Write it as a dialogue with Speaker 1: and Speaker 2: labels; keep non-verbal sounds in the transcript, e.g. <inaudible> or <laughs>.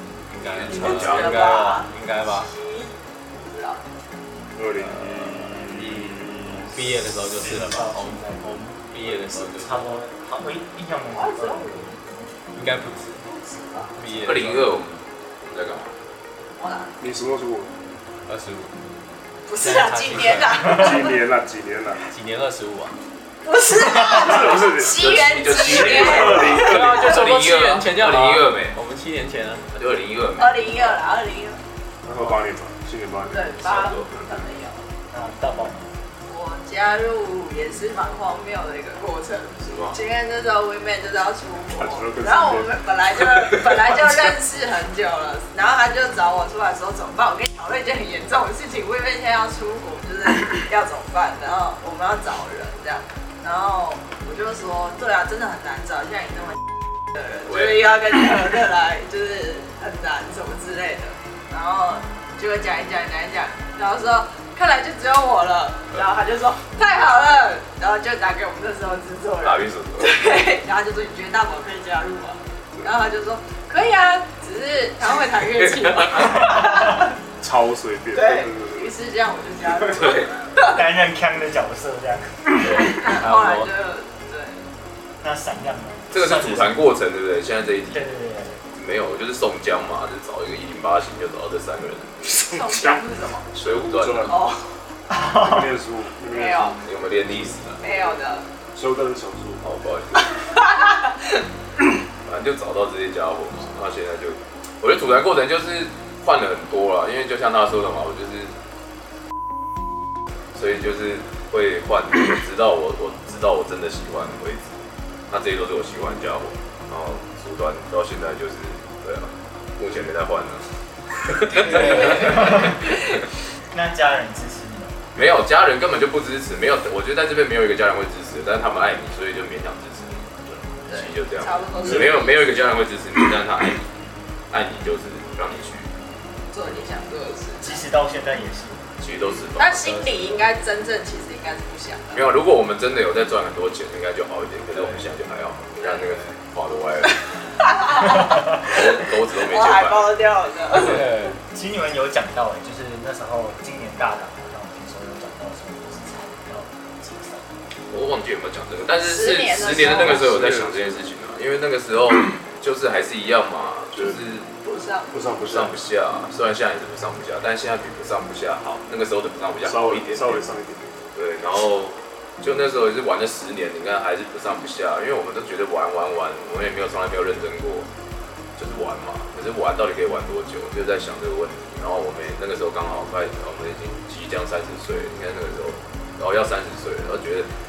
Speaker 1: 应该
Speaker 2: 应
Speaker 1: 应
Speaker 2: 该
Speaker 1: 该吧，应该
Speaker 3: 啊
Speaker 1: 吧。
Speaker 3: 不知道
Speaker 4: 二零
Speaker 1: 嗯
Speaker 4: 一
Speaker 1: 毕业的时候就是了吧？
Speaker 5: 到
Speaker 1: 我
Speaker 5: 现在
Speaker 1: 们我们毕业的时候就是，
Speaker 5: 差不多，好，我印象
Speaker 3: 我
Speaker 5: 没
Speaker 3: 只有
Speaker 5: 错。
Speaker 1: 应该不止。毕业
Speaker 2: 二零二，我们在干嘛？
Speaker 3: 我哪
Speaker 4: 你什么时候出国？
Speaker 1: 二十五，
Speaker 3: 不是啊，今年啊，
Speaker 4: 几年了？几年了？
Speaker 1: 几年二十五啊？
Speaker 3: <laughs> 不是啊，
Speaker 2: <laughs>
Speaker 4: 不是不是，
Speaker 3: 奇缘
Speaker 2: 就七
Speaker 3: 之
Speaker 2: 年
Speaker 3: 年，
Speaker 2: 二零
Speaker 1: 对啊，就差不多七年前就好
Speaker 2: 二零
Speaker 1: 了啊
Speaker 2: 一二没，
Speaker 1: 我们七年前啊，
Speaker 2: 就二零一二
Speaker 3: <laughs>
Speaker 2: 没，
Speaker 3: 二零一二啦，二零一二，
Speaker 4: 然后八年吧，今年八年。，
Speaker 3: 对，八可能有。
Speaker 5: 啊，大宝，
Speaker 3: 我加入也是蛮荒谬的一个过程，
Speaker 2: 是吗
Speaker 3: 前面那时候 Women 就知道出国然后我们本来就 <laughs> 本来就认识很久了，然后他就找我出来说怎么办？我跟你讨论一件很严重的事情，Women 现在要出国，就是要怎么办？然后我们要找人这样，然后我就说对啊，真的很难找，像你那么的人，就是又要跟可乐来，就是很难什么之类的，然后就会讲一讲讲一讲，然后说看来就只有我了，然后他就说太好了，然后就打给我们那时候制作人
Speaker 2: 打，运手么？ <laughs>
Speaker 3: 对，然后就说你觉得大宝可以加入吗？然后他就说可以啊，只是他会弹乐器吗。
Speaker 4: 超随便。
Speaker 5: 对
Speaker 3: 于是这样我就加入了，
Speaker 2: 对，
Speaker 5: 担任康的角色这样。
Speaker 3: 后来就对，
Speaker 5: 那闪亮呢？
Speaker 2: 这个是组团过程对不对？现在这一题
Speaker 5: 对对对对，
Speaker 2: 没有，就是宋江嘛，就找一个一零八型，就找到这三个人，
Speaker 3: 宋江是什么？
Speaker 2: 水浒传啊
Speaker 3: 哦，
Speaker 4: 念书，
Speaker 3: 没有
Speaker 2: 你有没有练历史啊？
Speaker 3: 没有的，
Speaker 4: 所以都是手术。
Speaker 2: 哦，不好意思，反正就找到这些家伙嘛，然后现在就，我觉得组团过程就是换了很多啦，因为就像他说的嘛，我就是，所以就是会换，直到我我知道我真的喜欢为止。那这些都是我喜欢的家伙，然后组团到现在就是，对啊，目前没在换了。 <laughs>
Speaker 5: 那家人支持你吗？
Speaker 2: 没有，家人根本就不支持，没有，我觉得在这边没有一个家人会支持，但是他们爱你，所以就勉强支持你，对，其实就这样，
Speaker 3: 差不多是
Speaker 2: 没有没有一个家人会支持你，但是他爱你，爱你就是让你去，
Speaker 3: 做你想做的事情。
Speaker 5: 即使到现在也是。
Speaker 2: 其实都是吧。
Speaker 3: 但心里应该真正其实应该是不想的。
Speaker 2: 没有，如果我们真的有在赚很多钱，应该就好一点，可是我们现在就还好，你看那个花都歪了，狗狗子都没
Speaker 3: 我
Speaker 2: 钱
Speaker 3: 还
Speaker 2: 买，
Speaker 3: 包掉的，
Speaker 1: 对，
Speaker 5: 其实你们有讲到哎、就是那时候今年大港，然后听说有讲到说就是差点要解散，
Speaker 2: 我忘记有没有讲这个，但是是
Speaker 3: 十年的时候
Speaker 2: 十年的那个时候有在想这件事情啊，因为那个时候就是还是一样嘛，就是。
Speaker 3: 不啊上
Speaker 4: 不上不
Speaker 2: 不上
Speaker 4: 下
Speaker 2: 不，下，虽然现在也是不上不下，但现在比不上不下好。那个时候的不上不下
Speaker 4: 稍
Speaker 2: 好
Speaker 4: 微
Speaker 2: 一点点
Speaker 4: 稍微上一点点。
Speaker 2: 对，然后就那时候也是玩了十年，你看还是不上不下，因为我们都觉得玩玩玩，我们也没有从来没有认真过，就是玩嘛。可是玩到底可以玩多久，就在想这个问题。然后我们也那个时候刚好快，我们已经即将三十岁，你看那个时候，然后要三十岁了，然后觉得，